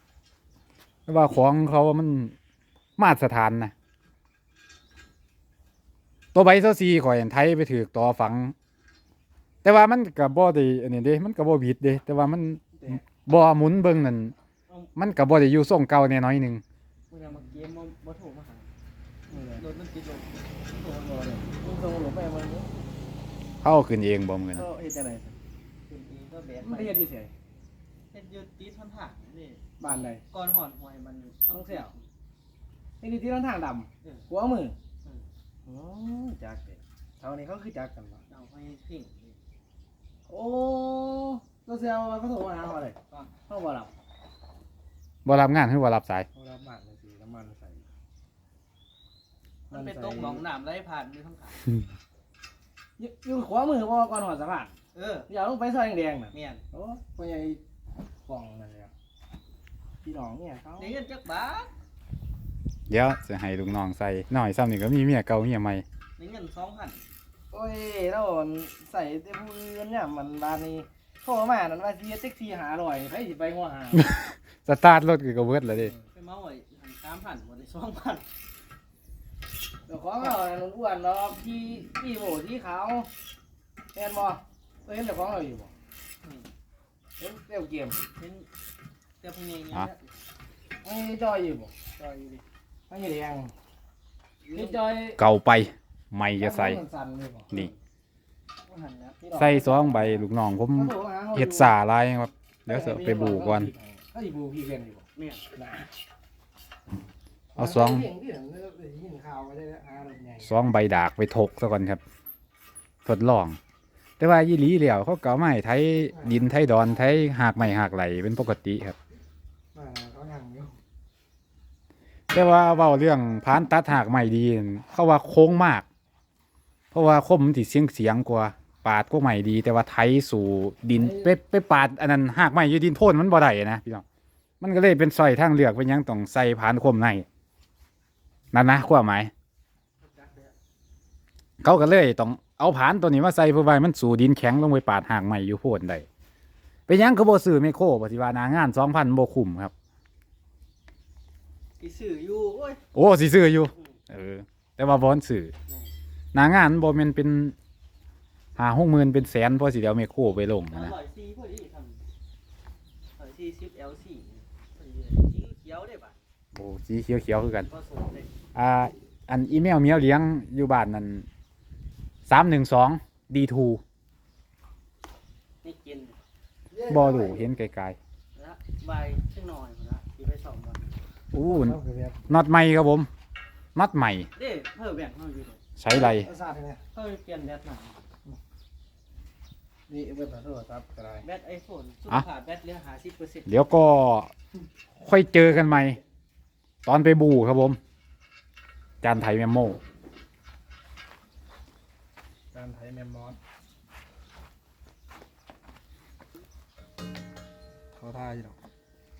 แต่ว่าของเขามันมาตรฐานนะ ตัวใบเซาซีข่อยอันไทยไปถือต่อฝัง แต่ว่ามันก็บ่ได้อันนี้เด้ มันก็บ่บิดเด้ แต่ว่ามันบ่หมุนเบิ่งนั่นมันก็บ่ได้อยู่ทรงเก่าแน่น้อยหนึงมึงเอามาเกมมาบ่ถูกมาหานี่เลยโดนมันติดลงโอ้โหเลยมึงส่งหลบไปมันนี้เขาเอาขึ้นเองบ่มื้อนั้นก็เฮ็ดจังได๋ขึ้นเองก็แบนมันเฮ็ดที่ไสเฮ็ดอยูติดทางห่างนี่บ้านใดก่อนหอนหวยมันต้องเสี่ยวนี่นี่ที่ทางทางดำเออหัวมือเอออ๋อจักเด้เท่านี้เขาคือจักกันเนาะเอาให้ทิ้งนี่โอ้ตัวเสียวเขาโทรมาหาเขาเลยเขาบ่รับบ่รับงานคือบ่รับสาย เขารับบ้านเลยสิน้ำมันใส่มันเป็นตรงหนองน้ำไหลผ่านอยู่ทางขางอยู่อยู่ขวามือบ่ก่อนหอดสะพานเอออย่าลงไปซอยแดงๆน่ะเมียนโอ้พ่อใหญ่ป่องนั่นแหละพี่น้องเนี่ยเขานี่เงินจักบาท เดี๋ยวจะให้ลูกน้องใส่หน่อยซ้ำนี่ก็มีเมียเก่าเมียใหม่นี่เงินสองพันโอ้ยเราใส่แต่ผู้อื่นเนี่ยมันบ้านนี้โทรมานั่นว่าสิเฮ็ดแท็กซี่หาร้อยไผสิไปงัวหาสตาร์ทรถก็ก็เบิดแล้วเด้ไปเมาไว้หันสามพันหมดเลยสองพันเดี๋ยวของเรานั่นอ้วนเนาะที่ที่โหที่ขาวแม่นบ่เคยเห็นเจ้าของเราอยู่บ่นี่เห็นเต้วเกมเป็นแต่พวกนี้เนี่ยไม่จอยอยู่บ่จอยอยู่ดิ ไม่แดงนี่จอยเก่าไปใหม่จะใส่ สั่นๆอยู่บ่นี่บ่หันนะพี่น้องใส่สองใบลูกน้องผมเขาโทรหาขาอยู่เฮ็ดสาหลายครับเดี๋ยวสิเอาไปบูก่อนเขาสิบูพี่เพื่อนอยู่บ่เมียนนะเอาสองเสียที่เห็นได้ยินข่าวก็ได้แล้วหารถใหญ่สองใบดากไปถกซะก่อนครับทดลอง แต่ว่ายี่หลีเหลียวเขาเก่าไม้ไทยดินไทยดอนไทยหากไม้หากไหลเป็นปกติครับ มาเขายังอยู่ แต่ว่าเว้าเรื่องพานตัดหากไม้ดีนั่นเขาว่าโค้งมาก เพราะว่าคมมันสิเสียงเสียงกว่า ปาดก็ไม้ดี แต่ว่าไทยสู่ดินไปไปปาดอันนั้นหากไม้อยู่ดินโพ่นมันบ่ได้นะพี่น้องมันก็เลยเป็นซอยทางเลือกเป็นหยังต้องใส่พานคมในนั่นนะความหมาย เขาก็เลยต้องเอาผานตัวนี้มาใส่เพื่อไว้มันสู่ดินแข็งลงไปปาดหางใหม่อยู่โพนได้เป็นหยังเขาบ่ซื้อไมโครปฏิวัตินางานสองพันบ่คุ้มครับ อีสื่ออยู่โอ้ยโอ้สิซื้ออยู่ เออ แต่ว่าบอนซื้อหนางานบ่แม่นเป็นหาหกหมื่นเป็นแสนพอสิเดียวไมโครไปลงอนะร่อยซีพอดีทำอร่อยซีซิปเอลซีพอดีเลยสีเขียวได้ป่ะโอ้สีเขียวเขียวๆคือกัน ผสมเลยอ่า อันอีเมลเมียวเลี้ยงอยู่บ้านนั่นสามหนึ่งสองดีทูนี่กินบ่ดูเห็นไกลแล้วใบขึ้นหน่อยนะที่ไปสองวัน ๆ อู้เขาคือแบบน็อตใหม่ครับผมน็อตใหม่เด้เพิ่มแบ่งเข้าอยู่เลยใช้ไรประสาทเนี่ยเพิ่มเปลี่ยนแบตหน่อยนี่เบิดโทรศัพท์ก็ได้แบตไอโฟนสุดขาดแบตเหลือหาสิบเปอร์เซ็นต์เดี๋ยวก็ค่อยเจอกันใหม่ ตอนไปบูครับผม จานไทยแมมโมการไทยแมมมอสเขาท่าอยู่หรอกเขาคือ